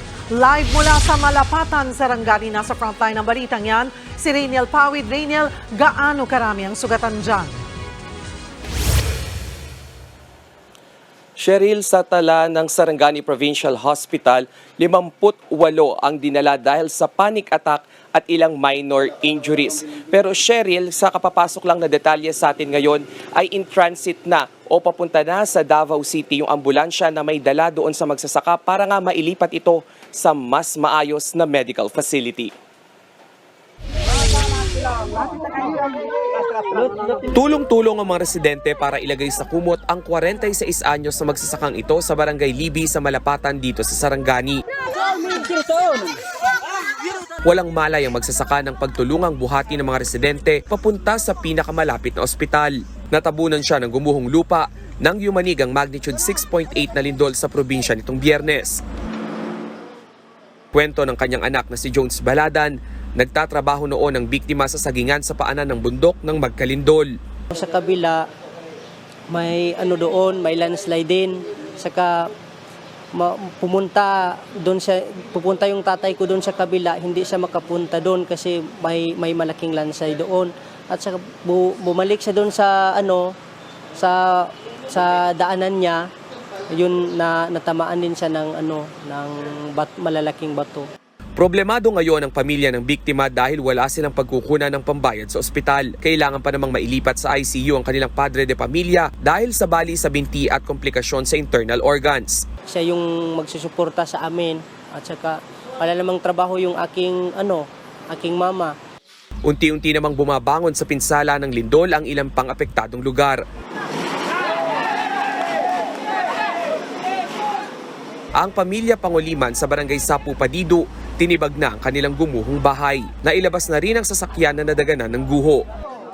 Live mula sa Malapatan, Sarangani, nasa frontline ng balitang yan, si Rainiel Pawid. Rainiel, gaano karami ang sugatan dyan? Cheryl sa tala ng Sarangani Provincial Hospital, 58 ang dinala dahil sa panic attack at ilang minor injuries. Pero Cheryl, sa kapapasok lang na detalye sa atin ngayon, ay in transit na o papunta na sa Davao City yung ambulansya na may dala doon sa magsasaka para nga mailipat ito sa mas maayos na medical facility. Tulong-tulong ang mga residente para ilagay sa kumot ang 46 anyos na magsasakang ito sa barangay Libi sa Malapatan dito sa Sarangani. Walang malay ang magsasaka ng pagtulungang buhati ng mga residente papunta sa pinakamalapit na ospital. Natabunan siya ng gumuhong lupa nang yumanig ang magnitude 6.8 na lindol sa probinsya nitong biyernes. Kwento ng kanyang anak na si Jones Baladan, nagtatrabaho noon ang biktima sa sagingan sa paanan ng bundok ng magkalindol. Sa kabila, may ano doon, may landslide din. Saka pumunta doon sa pupunta yung tatay ko doon sa kabila, hindi siya makapunta doon kasi may may malaking landslide doon. At saka bu- bumalik siya doon sa ano sa sa daanan niya, yun na natamaan din siya ng ano ng bat, malalaking bato. Problemado ngayon ang pamilya ng biktima dahil wala silang pagkukunan ng pambayad sa ospital. Kailangan pa namang mailipat sa ICU ang kanilang padre de pamilya dahil sa bali sa binti at komplikasyon sa internal organs. Siya yung magsusuporta sa amin at saka wala namang trabaho yung aking ano, aking mama. Unti-unti namang bumabangon sa pinsala ng lindol ang ilang pang apektadong lugar. Ang pamilya Panguliman sa barangay Sapu Padido, tinibag na ang kanilang gumuhong bahay. Nailabas na rin ang sasakyan na nadaganan ng guho.